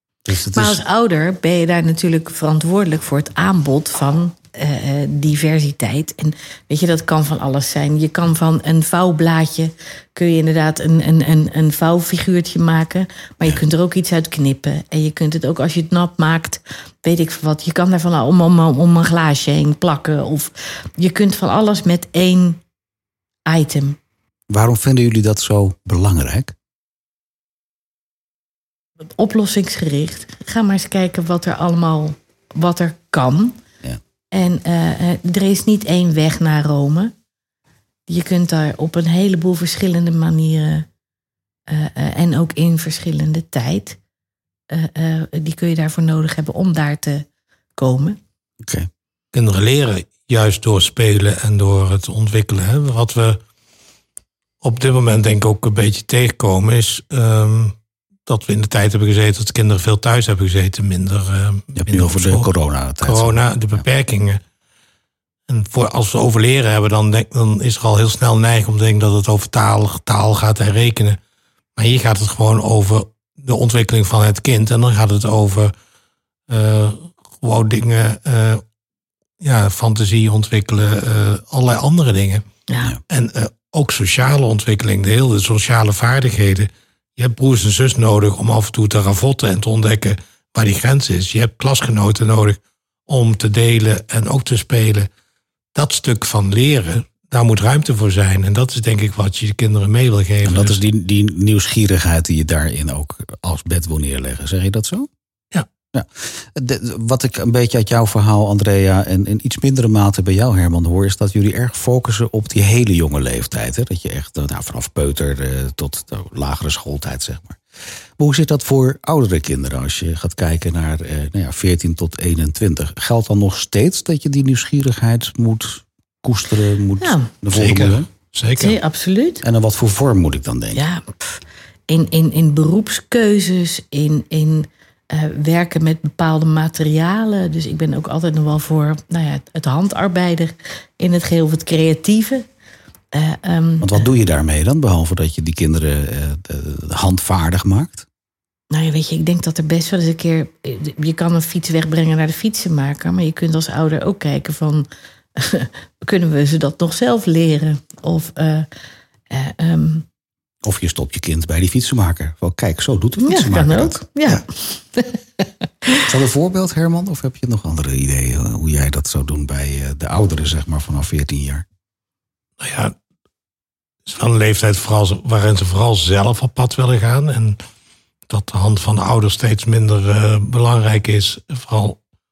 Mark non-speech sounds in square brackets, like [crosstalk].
Dus het Maar is, als ouder ben je daar natuurlijk verantwoordelijk voor het aanbod van eh, eh, diversiteit. En weet je, dat kan van alles zijn. Je kan van een vouwblaadje kun je inderdaad een, een, een, een vouwfiguurtje maken. Maar je kunt er ook iets uit knippen. En je kunt het ook als je het nat maakt, weet ik wat. Je kan daarvan om, om, om een glaasje heen plakken. Of je kunt van alles met één item. waarom vinden jullie dat zo belangrijk? oplossingsgericht. Ga maar eens kijken wat er allemaal wat er kan. En eh, eh, er is niet één weg naar Rome. Je kunt daar op een heleboel verschillende manieren eh, en ook in verschillende tijd. die kun je daarvoor nodig hebben om daar te komen. Oké. Kinderen leren juist door spelen en door het ontwikkelen. Hè. Wat we op dit moment denk ik ook een beetje tegenkomen is ehm, dat we in de tijd hebben gezeten dat de kinderen veel thuis hebben gezeten, minder. eh, Je hebt minder nu over de school. corona-tijd. corona, de beperkingen. En voor, als we over leren hebben, dan, denk, dan is er al heel snel neiging om te denken dat het over taal, taal gaat en rekenen. Maar hier gaat het gewoon over de ontwikkeling van het kind. En dan gaat het over eh, gewoon dingen, eh, ja, fantasie ontwikkelen, eh, allerlei andere dingen. Ja. En eh, ook sociale ontwikkeling, de hele sociale vaardigheden. Je hebt broers en zus nodig om af en toe te ravotten en te ontdekken waar die grens is. Je hebt klasgenoten nodig om te delen en ook te spelen. Dat stuk van leren, daar moet ruimte voor zijn. En dat is denk ik wat je de kinderen mee wil geven. En dat is die, die nieuwsgierigheid die je daarin ook als bed wil neerleggen. Zeg je dat zo? Ja. De- wat ik een beetje uit jouw verhaal, Andrea, en in iets mindere mate bij jou, Herman, hoor, is dat jullie erg focussen op die hele jonge leeftijd. Hè? Dat je echt eh, nou, vanaf peuter eh, tot de lagere schooltijd, zeg maar. Maar hoe zit dat voor oudere kinderen als je gaat kijken naar eh, nou ja, 14 tot 21? Geldt dan nog steeds dat je die nieuwsgierigheid moet koesteren, moet Ja, zeker. Zeker. Nee, absoluut. En in wat voor vorm moet ik dan denken? Ja, in, in, in beroepskeuzes, in, in eh, werken met bepaalde materialen. Dus ik ben ook altijd nog wel voor nou ja, het handarbeider in het geheel, of het creatieve. Eh, ehm, Want wat doe je daarmee dan, behalve dat je die kinderen eh, handvaardig maakt? Nou ja, weet je, ik denk dat er best wel eens een keer... Je kan een fiets wegbrengen naar de fietsenmaker... maar je kunt als ouder ook kijken van... [laughs] kunnen we ze dat nog zelf leren? Of... eh, eh, ehm, Of je stopt je kind bij die fietsenmaker. Wel, kijk, zo doet de ja, fietsenmaker kan ook. dat. Ja. Is [laughs] dat een voorbeeld, Herman? Of heb je nog andere ideeën eh, hoe jij dat zou doen bij eh, de ouderen, zeg maar, vanaf 14 jaar? nou ja, het is wel een leeftijd vooral, waarin ze vooral zelf op pad willen gaan. En dat de hand van de ouders steeds minder eh, belangrijk is. Vooral